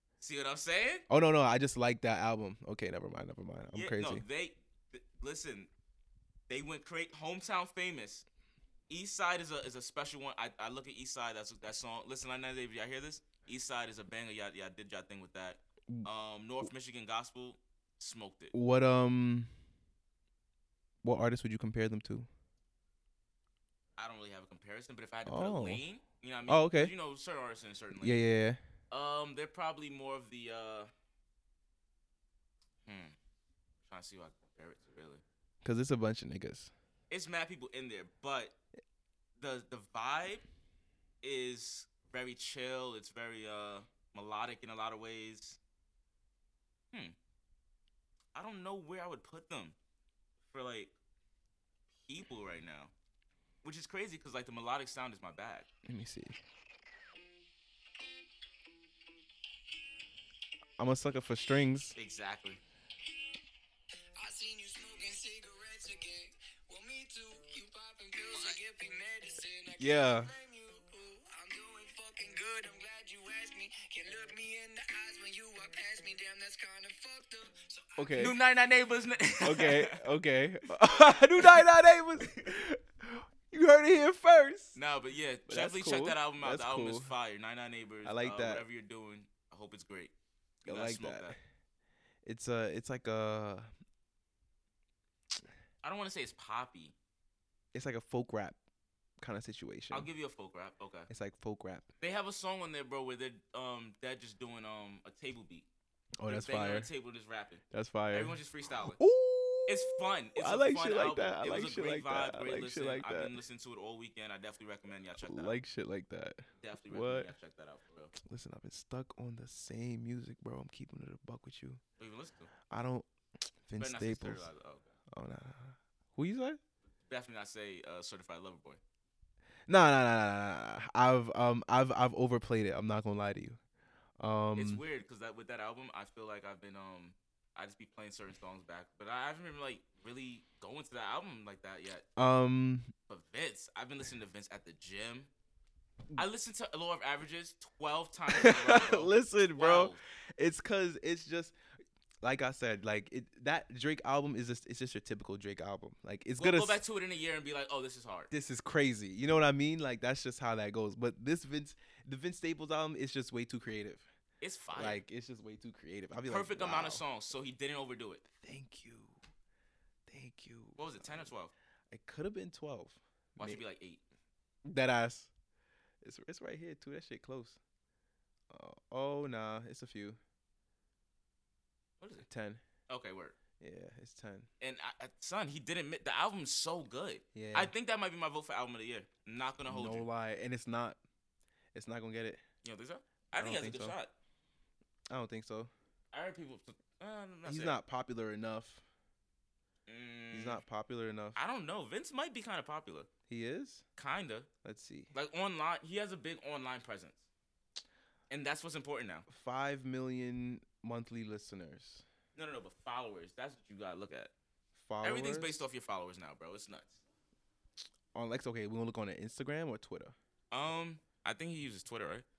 See what I'm saying? Oh no, no, I just like that album. Okay, never mind, never mind. I'm Yeah, crazy. No, they th- listen. They went create hometown famous. East Side is a is a special one. I, I look at East Side. That's that song. Listen, I know if y'all hear this, East Side is a banger. Y'all, y'all did y'all thing with that. Um, North Michigan Gospel smoked it. What um, what artist would you compare them to? I don't really have a comparison, but if I had to put Oh. a lane, you know what I mean? Oh, okay. 'Cause You know, certain artists in a certain lane. Yeah, yeah, yeah. Um, they're probably more of the uh. Hmm. trying to see what I can compare it to really. Cause it's a bunch of niggas. it's mad people in there, but the the vibe is very chill. It's very uh melodic in a lot of ways. Hmm. I don't know where I would put them for like people right now, which is crazy because like the melodic sound is my bag. Let me see. I'm a sucker for strings. Exactly. I seen you smoking cigarettes again. Well, me too. You popping pills and giving medicine. I Yeah. can't blame you. I'm doing fucking good. I'm glad you asked me. Can look me in the eyes when you walk past me. Damn, that's kind of fucked up. So I Okay. New Night Night Neighbors. Okay, okay. New Night Night Neighbors. You heard it here first. No, but yeah, But that's definitely cool. check that album out. That's the album is cool. fire. Nine Nine Neighbors. I like uh, that. Whatever you're doing, I hope it's great. You I gotta like smoke that. It's a. It's like a. I don't want to say it's poppy. It's like a folk rap kind of situation. I'll give you a folk rap. Okay. it's like folk rap. They have a song on there, bro, where they're um they're just doing um a table beat. Oh, They're that's banging on fire. the table just rapping. That's fire. Everyone's just freestyling. Ooh. It's fun. It's I a like fun shit like album. that. It I was like a shit great like that. vibe, I great like shit listen. like I've that. been listening to it all weekend. I definitely recommend y'all check that out. Like shit like that. Definitely What? recommend y'all check that out for real. Listen, I've been stuck on the same music, bro. I'm keeping it a buck with you. Don't even listen to it. I don't. Vince Better not say Staples. Certified- oh, okay. Oh nah, nah. nah. Who you say? Definitely not say uh, Certified Lover Boy. No, no, no, no, no, no. I've um, I've I've overplayed it. I'm not gonna lie to you. Um, it's weird because that with that album, I feel like I've been um, I just be playing certain songs back, but I haven't been like really going to that album like that yet. um, But Vince, I've been listening to Vince at the gym. I listened to Law of Averages twelve times. in a row, bro. listen, bro. 12. It's cause it's just like I said, like it, that Drake album is just it's just your typical Drake album. Like it's Go, gonna go s- back to it in a year and be like, oh, this is hard. this is crazy. You know what I mean? Like that's just how that goes. But this Vince, the Vince Staples album is just way too creative. It's fire. Like it's just way too creative. I'll be Perfect like, amount of "Wow, songs, so he didn't overdo it. Thank you, thank you. What was it, ten or twelve? It could have been twelve. Why should May- it be like eight? That ass. It's it's right here too. That shit close. Uh, oh nah, it's a few. What is it? Ten. Okay, word. Yeah, it's ten. And I, I, son, he didn't. mi- The album's so good. Yeah. I think that might be my vote for album of the year. Not gonna hold no you. lie, and it's not. It's not gonna get it. You don't think so? I, I think he has don't a good think so. shot. I don't think so. I heard people. Uh, I'm he's saying- not popular enough. Mm, He's not popular enough. I don't know. Vince might be kind of popular. he is. Kinda Let's see. like online. He has a big online presence, and that's what's important now. Five million monthly listeners. No, no, no. But followers. That's what you gotta look at. Followers. Everything's based off your followers now, bro. It's nuts. on like okay. We gonna look on it, Instagram or Twitter. Um, I think he uses Twitter, right?